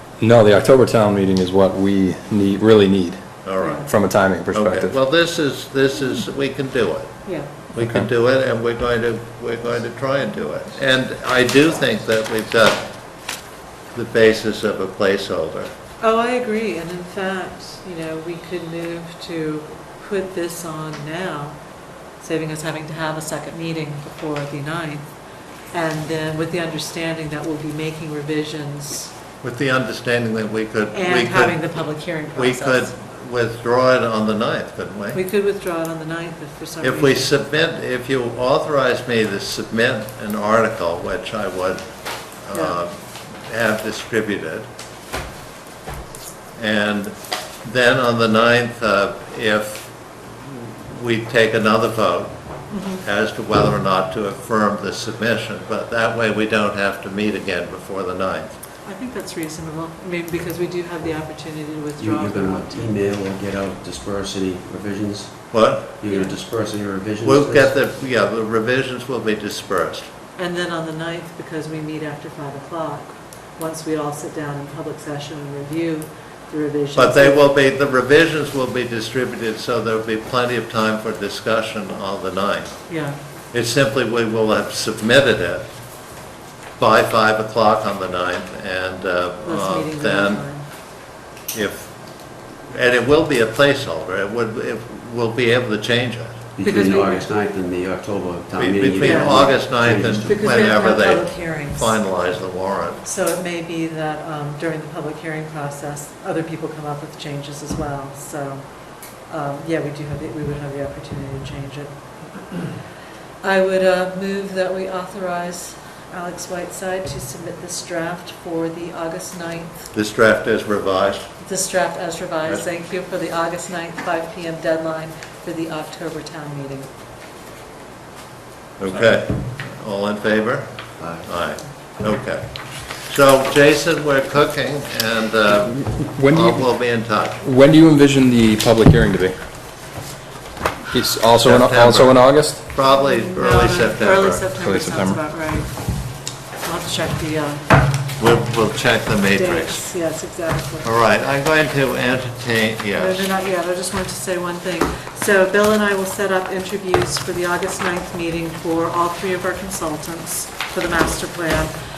No, the October town meeting is what we need, really need All right. from a timing Okay, perspective. well, this is, this is, we can do it. yeah. We can Okay. do it, and we're going to, we're going to try and do it. And I do think that we've got the basis of a placeholder. Oh, I agree, and in fact, you know, we could move to put this on now, saving us having to have a second meeting before the 9th, and then with the understanding that we'll be making revisions With the understanding that we could, we and having the could, public hearing we process. could withdraw it on the 9th, couldn't we? We could withdraw it on the 9th if for some reason. If we submit, if you authorize me to submit an article, which I would uh, have distributed, and then on the 9th, uh, if we take another vote as to whether or not to affirm the submission, but that way we don't have to meet again before the 9th. I think that's reasonable, I mean, because we do have the opportunity to You- withdraw. You're if we going want to to. email and get out disperse any revisions? But You're going to disperse any revisions? we'll get first? the, yeah, the revisions will be dispersed. And then on the 9th, because we meet after 5 o'clock, once we all sit down in public session and review the revisions. But they will be, the revisions will be distributed, so there'll be plenty of time for discussion on the 9th. Yeah, It's simply we will have submitted it by 5 o'clock on the 9th, and uh, that's uh, meeting the then deadline. if, and it will be a placeholder, it would, it- we'll be able to change it. because Between we- August 9th and the October town Be- meeting? you Between get- August 9th Because and we have to whenever have they public hearings. finalize the warrant. So it may be that um, during the public hearing process, other people come up with changes as well. So, um, yeah, we do have, the- we would have the opportunity to change it. I would uh, move that we authorize Alex Whiteside to submit this draft for the August 9th, This draft is revised. this draft as revised, Yes. thank you, for the August 9th, 5 PM deadline for the October town meeting. Okay. All in favor? Aye. Aye, okay. So Jason, we're cooking and uh, When do we'll you, we'll be in touch. when do you envision the public hearing to be? It's also, in- also September. in August? Probably early Mm-hmm. Early September. September Early sounds September. about right. I'll have to check the uh, We'll, we'll check the matrix. dates. Yes, exactly. All right, I'm going to entertain, No, no, yes. not yet, I just wanted to say one thing. So Bill and I will set up interviews for the August 9th meeting for all three of our consultants for the master plan.